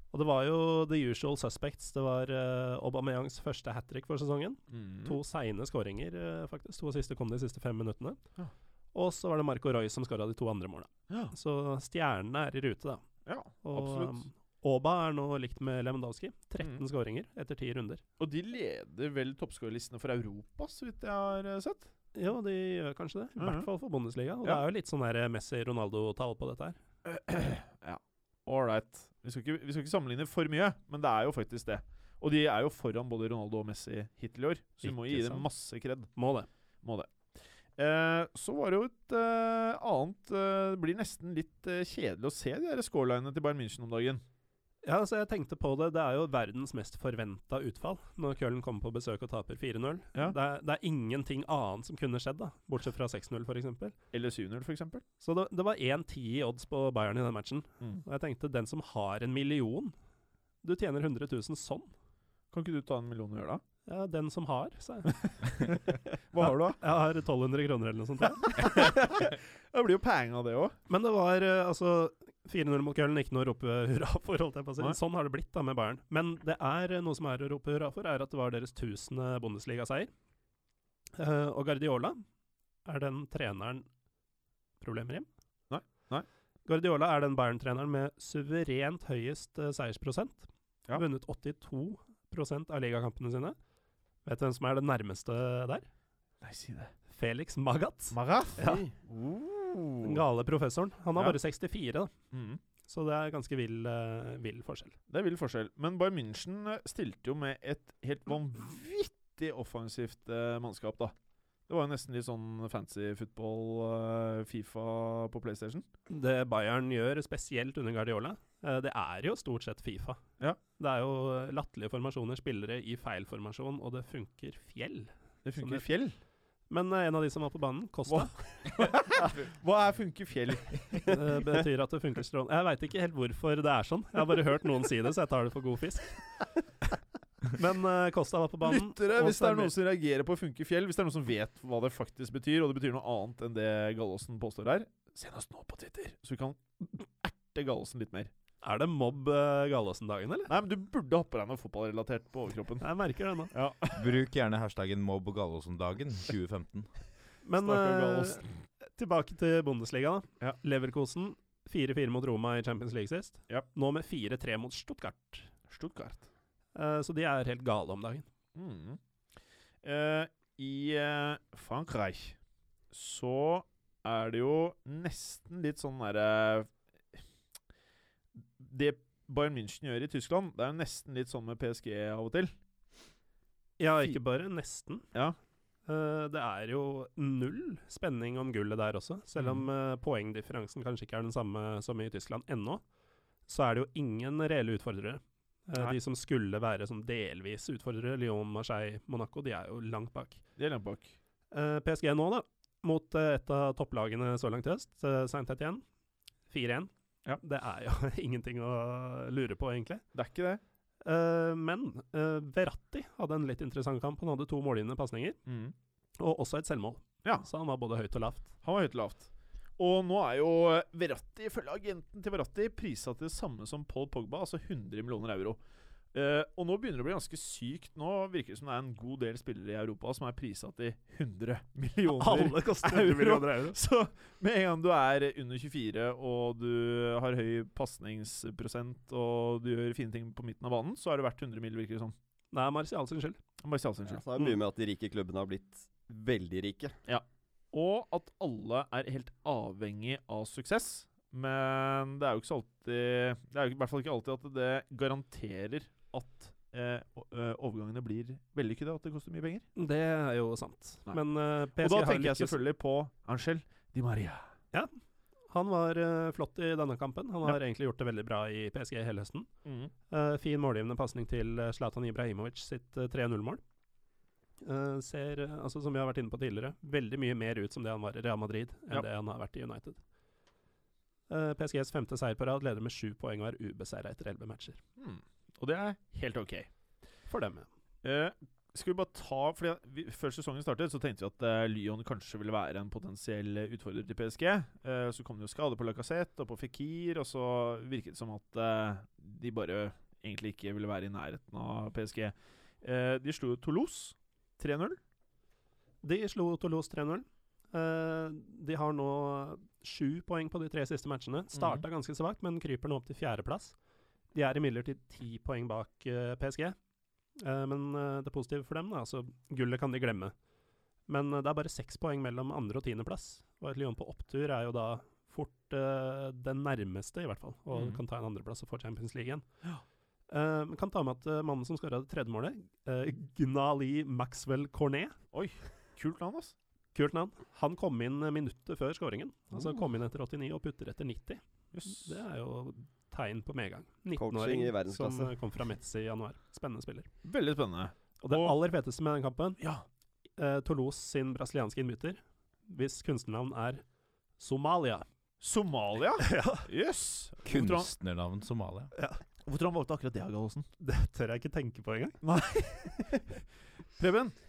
Og det var jo the usual suspects. Det var eh, Aubameyangs første hat trick for sesongen. Mm. To seine skåringer, eh, faktisk. To siste kom de siste fem minuttene. Ja. Og så var det Marco Roy som skåra de to andre måla. Ja, Så stjernene er i rute, da. ja Og absolutt. um, Auba er nå likt med Lewandowski. 13 Mhm. skåringer etter 10 runder. Og de leder vel toppskårerlistene for Europa, så vidt jeg har eh, sett. Jo, de gjør kanskje det. I Mhm. hvert fall for Bundesliga. Og det Ja. er jo litt sånn der Messi-Ronaldo-tall på dette her. All right. Vi skal, ikke, vi skal ikke sammenligne for mye, men det er jo faktisk det. Og de er jo foran både Ronaldo og Messi hittil i år, så vi må Ikke gi dem sant. masse kred. Må det. Må det. Eh, så var det jo et eh, annet eh, Det blir nesten litt eh, kjedelig å se de der scorelinene til Bayern München om dagen. Ja, altså jeg tenkte på det. Det er jo verdens mest forventa utfall når Köln kommer på besøk og taper 4-0. Ja. Det, er- det er ingenting annet som kunne skjedd, da, bortsett fra 6-0 f.eks. Eller 7-0, for eksempel. Så det, det var 1-10 i odds på Bayern i den matchen. Mm. Og jeg tenkte, den som har en million Du tjener 100 000 sånn. Kan ikke du ta en million og gjøre det? Ja, den som har, sa jeg. Hva har du, da? Jeg har 1200 kroner eller noe sånt. Ja. Det blir jo penger av det òg. Men det var eh, altså 4-0 mot Köln, ikke noe å rope hurra for, holdt jeg på å si. Nei. Sånn har det blitt da med Bayern. Men det er eh, noe som er å rope hurra for, er at det var deres tusende Bundesliga-seier. Eh, og Guardiola er den treneren Problemer, Jim? Nei, nei. Guardiola er den Bayern-treneren med suverent høyest eh, seiersprosent. Ja. Vunnet 82 av ligakampene sine. Vet du hvem som er den nærmeste der? Nei, si det. Felix Magath. Maraf? Ja. Oh. Den gale professoren. Han har Ja. bare 64, da. Mm. Så det er ganske vill, eh, vill forskjell. Det er vill forskjell. Men Bayern München eh, stilte jo med et helt vanvittig offensivt eh, mannskap, da. Det var jo nesten litt sånn fancy football, eh, Fifa på PlayStation. Det Bayern gjør, spesielt under Guardiola, eh, det er jo stort sett Fifa. Ja. Det er jo eh, latterlige formasjoner, spillere i feil formasjon, og det funker fjell. Det Som funker det- i fjell. Men eh, en av de som var på banen, Costa, Hva er funker fjell? eh, betyr at det funker strålende. Jeg veit ikke helt hvorfor det er sånn. Jeg har bare hørt noen si det, så jeg tar det for god fisk. Men eh, Costa var på banen. Lyttere, og hvis det er server- noen som reagerer på funker fjell, hvis det er noen som vet hva det faktisk betyr, og det betyr noe annet enn det Gallosen påstår her, send oss nå på Twitter, så vi kan erte Gallosen litt mer. Er det mobb uh, Gallosen-dagen, eller? Nei, men du burde ha på deg noe fotballrelatert på overkroppen. Jeg merker det nå. Ja. Bruk gjerne hashtaggen mobb og Gallosen-dagen 2015. Men Stakkar eh, Gallosen. tilbake til Bundesliga. da Ja. Leverkosen 4-4 mot Roma i Champions League sist. Ja. Nå med 4-3 mot Stuttgart. Stuttgart. Eh, så de er helt gale om dagen. Mm. Eh, I eh, Frankrike så er det jo nesten litt sånn derre Det Bayern München gjør i Tyskland, det er jo nesten litt sånn med PSG av og til. Ja, Fy- ikke bare nesten. Ja. Eh, det er jo null spenning om gullet der også. Selv om eh, poengdifferansen kanskje ikke er den samme som i Tyskland ennå, så er det jo ingen reelle utfordrere. Eh, Nei. de som skulle være sånn delvis utfordrere, Lyon, Marseille, Monaco, de er jo langt bak. De er langt bak. Eh, PSG nå, da, mot eh, et av topplagene så langt i høst, uh, Saint-Étienne. 4-1. Ja. Det er jo ingenting å lure på, egentlig. Det er ikke det. Eh, men eh, Verratti hadde en litt interessant kamp. Han hadde to målgivende pasninger, Mm. og også et selvmål. Ja. Så han var både høyt og lavt. Han var høyt og lavt. Og nå er jo Verratti, ifølge agenten til Verratti, prisa til det samme som Paul Pogba, altså 100 millioner euro. Eh, og nå begynner det å bli ganske sykt. Nå virker det som det er en god del spillere i Europa som er prisa til 100 millioner. Alle koster euro. 100 millioner euro. Så med en gang du er under 24 og du har høy pasningsprosent og du gjør fine ting på midten av banen, så er det verdt 100 mill., virker det som. Det er Martial sin skyld. Bare si all sin Ja, skyld. så er det mye med at de rike klubbene har blitt veldig rike. Og at alle er helt avhengig av suksess. Men det er jo ikke så alltid Det er jo i hvert fall ikke alltid at det garanterer at eh, o- eh, overgangene blir vellykkede, at det koster mye penger. Det er jo sant. Nei. Men eh, PSG Og da har tenker jeg lykkes. selvfølgelig på Angel Di Maria. Han var eh, flott i denne kampen. Han har egentlig gjort det veldig bra i PSG hele høsten. Eh, fin målgivende pasning til eh, Zlatan Ibrahimovic sitt eh, 3-0-mål. Eh, ser, eh, altså som vi har vært inne på tidligere, veldig mye mer ut som det han var i Real Madrid, enn Ja. det han har vært i United. Eh, PSGs femte seier på rad leder med sju poeng og er ubeseira etter elleve matcher. Mm. Og det er helt ok. For dem, ja. Eh, skal vi bare ta fordi at vi, Før sesongen startet, så tenkte vi at eh, Lyon kanskje ville være en potensiell eh, utfordrer til PSG. Eh, så kom det jo skade på Lacassette og på Fikir, og så virket det som at eh, de bare egentlig ikke ville være i nærheten av PSG. Eh, de slo jo Toulouse 3-0. De slo Toulouse 3-0. Eh, de har nå sju poeng på de tre siste matchene. Starta ganske svakt, men kryper nå opp til fjerdeplass. De er imidlertid ti poeng bak eh, PSG. Eh, men eh, det positive for dem, da, altså gullet kan de glemme. Men eh, det er bare seks poeng mellom andre- og tiendeplass. Og et Lyon på opptur er jo da fort eh, den nærmeste, i hvert fall. Og Mhm. kan ta en andreplass og få Champions League igjen. Eh, men kan ta med at eh, mannen som skåra det tredje målet, eh, Gnali Maxwell Cornet, Kult navn, altså. Kult navn. Han kom inn eh, minuttet før skåringen. Altså Oh. kom inn etter 89 og putter etter 90. Jøss. Det er jo tegn på medgang. Coaching i 19-åring som verdensklasse. eh, kom fra Metz i januar. Spennende spiller. Veldig spennende. Og det Og- aller feteste med den kampen eh, Toulouse sin brasilianske innbytter, hvis kunstnernavn er Somalia. Somalia? Jøss! Hvorfor tror han- Eh, Kunstnernavn Somalia. Hvorfor tror han valgte akkurat det, Gallosen? Det tør jeg ikke tenke på engang. Preben,